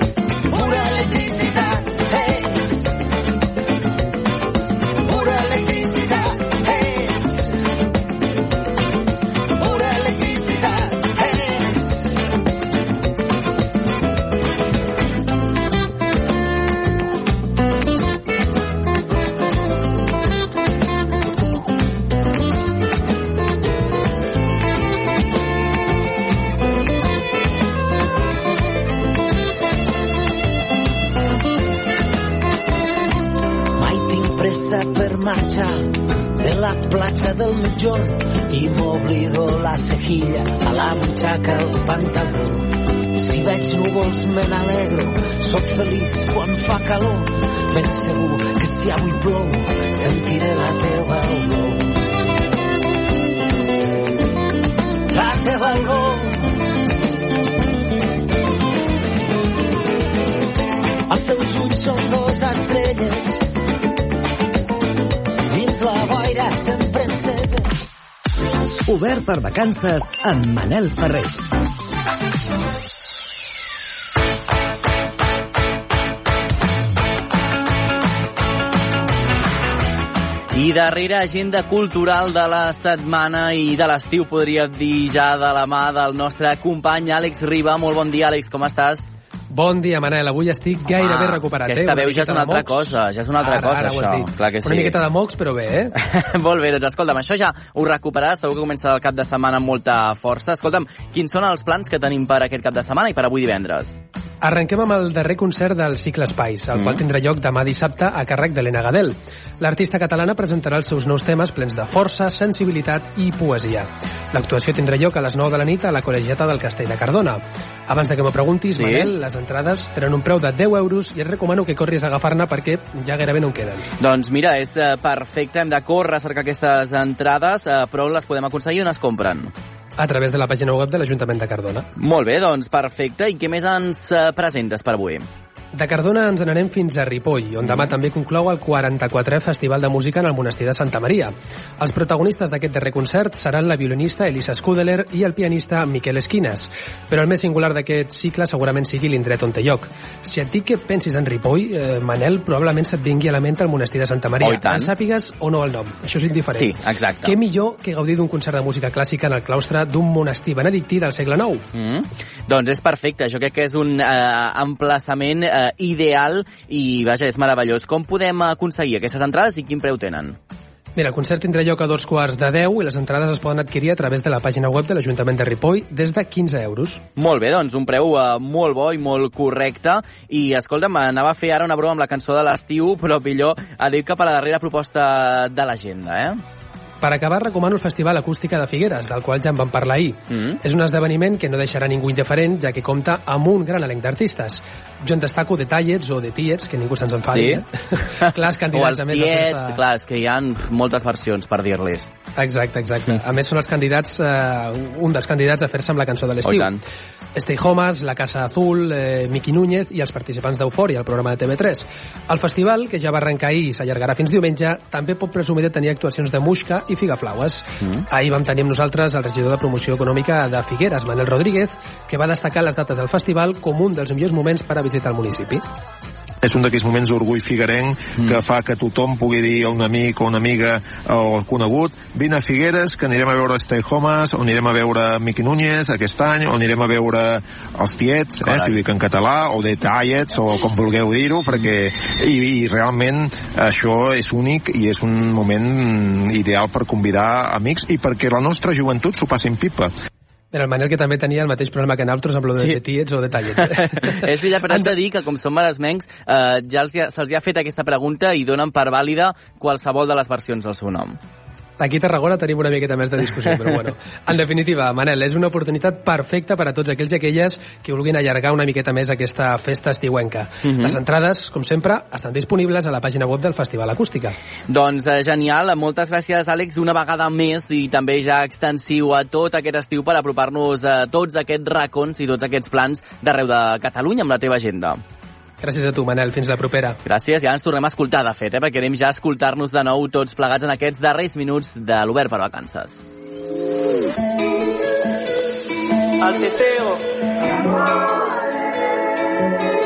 Ben segur que si avui plou, sentiré la teva olor. La teva olor. Els teus ulls són dos estrelles dins la boira sempre encesa. Obert per vacances amb Manel Ferrer. Darrere agenda cultural de la setmana i de l'estiu, podria dir ja de la mà del nostre company Àlex Riba. Molt bon dia, Àlex, com estàs? Bon dia, Manel. Avui estic gairebé recuperat. Aquesta eh? veu ja és una altra cosa, ja és una altra ara, cosa, ara això. Clar que sí. Una miqueta de mocs, però bé, eh? Molt bé, doncs escolta'm, això ja ho recuperaràs, segur que comença el cap de setmana amb molta força. Escolta'm, quins són els plans que tenim per aquest cap de setmana i per avui divendres? Arrenquem amb el darrer concert del cicle Espais, el mm. qual tindrà lloc demà dissabte a càrrec d'Helena Gadel. L'artista catalana presentarà els seus nous temes plens de força, sensibilitat i poesia. L'actuació tindrà lloc a les 9 de la nit a la Col·legiata del Castell de Cardona. Abans de que m'ho preguntis, Sí? Manel, les entrades tenen un preu de 10 euros i et recomano que corris a agafar-ne perquè ja gairebé no en queden. Doncs mira, és eh, perfecte, hem de córrer a cercar aquestes entrades, eh, però les podem aconseguir on es compren? A través de la pàgina web de l'Ajuntament de Cardona. Molt bé, doncs perfecte. I què més ens eh, presentes per avui? De Cardona ens n'anem fins a Ripoll, on demà també conclou el 44è Festival de Música en el Monestir de Santa Maria. Els protagonistes d'aquest darrer concert seran la violinista Elisa Scudeler i el pianista Miquel Esquines. Però el més singular d'aquest cicle segurament sigui l'indret on té lloc. Si et dic que pensis en Ripoll, eh, Manel, probablement se't vingui a la ment el Monestir de Santa Maria. Oh. En sàpigues o no el nom. Això és indiferent. Sí, exacte. Què millor que gaudir d'un concert de música clàssica en el claustre d'un monestir benedictí del segle IX? Mm. Doncs és perfecte, jo crec que és un eh, emplaçament eh, ideal i, vaja, és meravellós. Com podem aconseguir aquestes entrades i quin preu tenen? Mira, el concert tindrà lloc a dos quarts de 10 i les entrades es poden adquirir a través de la pàgina web de l'Ajuntament de Ripoll des de 15 euros. Molt bé, doncs un preu eh, molt bo i molt correcte. I escolta'm, anava a fer ara una broma amb la cançó de l'estiu, però millor a dir cap a la darrera proposta de l'agenda, eh? Per acabar, recomano el Festival Acústica de Figueres, del qual ja en vam parlar ahir. Mm. És un esdeveniment que no deixarà ningú indiferent, ja que compta amb un gran elenc d'artistes. Jo en destaco de tallets o de tiets, que ningú se'ns enfadi. Sí? Eh? Clars o candidats els a més a tiets, fer-se... clar, és que hi ha moltes versions per dir-les. Exacte, exacte. A més, són els candidats, eh, un dels candidats a fer-se amb la cançó de Oh, l'estiu. tant. Stay Homes, La Casa Azul, eh, Miqui Núñez i els participants d'Eufòria, el programa de TV3. El festival, que ja va arrencar ahir i s'allargarà fins diumenge, també pot presumir de tenir actuacions de Muixca i Figaflaues. Mm. Ahir vam tenir amb nosaltres el regidor de promoció econòmica de Figueres, Manel Rodríguez, que va destacar les dates del festival com un dels millors moments per a visitar el municipi. És un d'aquells moments d'orgull figuerenc mm. que fa que tothom pugui dir a un amic o una amiga o conegut vine a Figueres que anirem a veure Stay Homes o anirem a veure Miqui Núñez aquest any o anirem a veure els tiets eh, si ho dic en català o de tallets o com vulgueu dir-ho perquè i, i realment això és únic i és un moment ideal per convidar amics i perquè la nostra joventut s'ho passi en pipa Era el Manel que també tenia el mateix problema que nosaltres amb lo de, Sí. de tiets o de tallets. és veritat, però haig de dir que com som maresmencs eh, ja se'ls ha fet aquesta pregunta i donen per vàlida qualsevol de les versions del seu nom. Aquí a Tarragona tenim una miqueta més de discussió, però bueno. En definitiva, Manel, és una oportunitat perfecta per a tots aquells i aquelles que vulguin allargar una miqueta més aquesta festa estiuenca. Mhm. Les entrades, com sempre, estan disponibles a la pàgina web del Festival Acústica. Doncs eh, genial, moltes gràcies Àlex una vegada més i també ja extensiu a tot aquest estiu per apropar-nos a tots aquests racons i tots aquests plans d'arreu de Catalunya amb la teva agenda. Gràcies a tu, Manel. Fins la propera. Gràcies, ara ens tornem a escoltar, de fet, eh, perquè anem ja a escoltar-nos de nou tots plegats en aquests darrers minuts de l'Obert per Vacances. Al teteo.